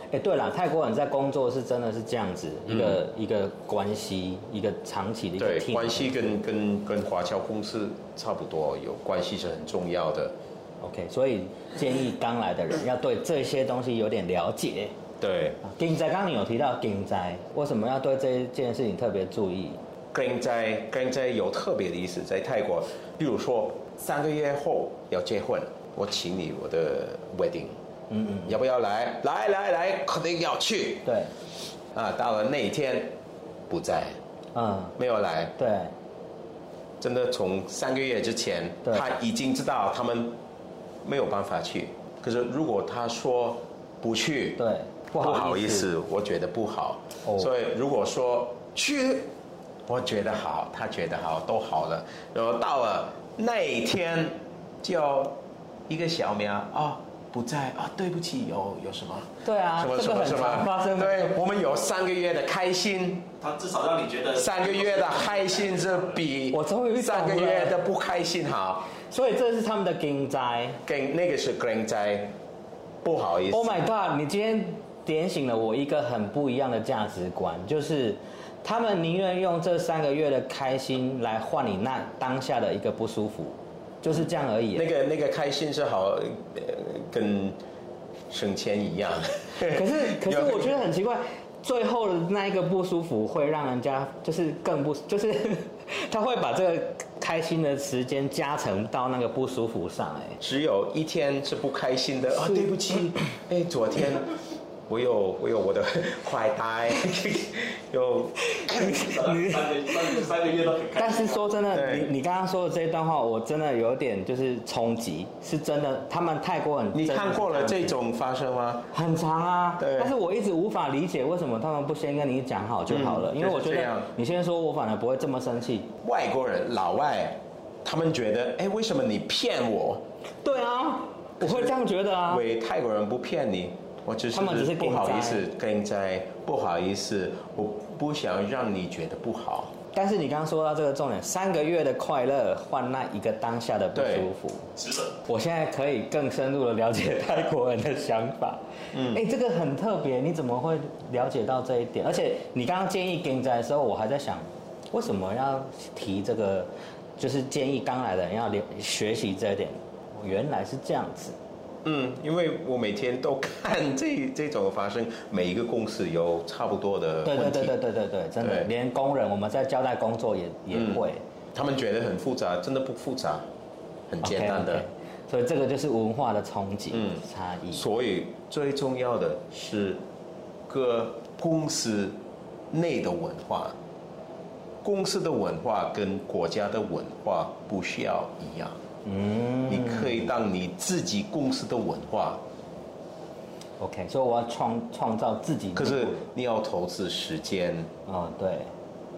哎，对了，泰国人在工作是真的是这样子，一个、一个关系，一个长期的一个嗯对， team 关系跟跟跟华侨公司差不多，有关系是很重要的。 OK，所以建议刚来的人要对这些东西有点了解。对，啊警灾，刚刚你有提到警灾，为什么要对这件事情特别注意？跟在跟在有特别的意思，在泰国，比如说三个月后要结婚，我请你我的 wedding，嗯嗯，要不要来？来来来，肯定要去对，啊！到了那一天，不在，嗯，没有来，对，真的从三个月之前，对他已经知道他们没有办法去。可是如果他说不去，对不不好意思好意思，我觉得不好。哦所以如果说去，我觉得好，他觉得好，都好了。然后到了那一天，就一个小苗啊、不在啊、对不起，有有什么？对啊，什么这什个么很什常发么？生。对，我们有三个月的开心，他至少让你觉得三个月的开心是比我终于懂了三个月的不开心好。所以这是他们的警灾。跟那个是 g r e n 灾，不好意思。 Oh my god！你今天点醒了我一个很不一样的价值观，就是他们宁愿用这三个月的开心来换你那当下的一个不舒服，就是这样而已。那个那个开心是好，呃，跟省钱一样。可是可是有我觉得很奇怪，最后的那一个不舒服会让人家就是更不就是 他会把这个开心的时间加成到那个不舒服上哎、只有一天是不开心的啊！是对 不起，哎，昨天我有我有我的快呆， 有三个三个三个月都很开但心。是说真的，对你你刚刚说的这一段话，我真的有点就是冲击，是真的。他们泰国很你真的看是过了这样这种发生吗？很长啊，对但是我一直无法理解为什么他们不先跟你讲好就好了，嗯因为我就是觉这样得你先说，我反而不会这么生气。外国人老外，他们觉得哎，为什么你骗我？对啊，我会这样觉得啊。为泰国人不骗你，我只是他们只是不好意思跟跟在不好意思，我不想让你觉得不好。但是你刚刚说到这个重点，三个月的快乐换那一个当下的不舒服。值得。我现在可以更深入的了解泰国人的想法。嗯，哎、这个很特别，你怎么会了解到这一点？而且你刚刚建议给你在的时候，我还在想，为什么要提这个？就是建议刚来的人要了学习这一点。原来是这样子，嗯，因为我每天都看 这这种发生，每一个公司有差不多的对对呃问题，对对对对对，真的，对连工人我们在交代工作也也嗯会。他们觉得很复杂，真的不复杂，很简单的。 o k o k 所以这个就是文化的冲击、嗯差异。所以最重要的是各公司内的文化，公司的文化跟国家的文化不需要一样。嗯你可以让你自己公司的文化， OK，所以我要创创造自己内部。可是你要投资时间，哦，对，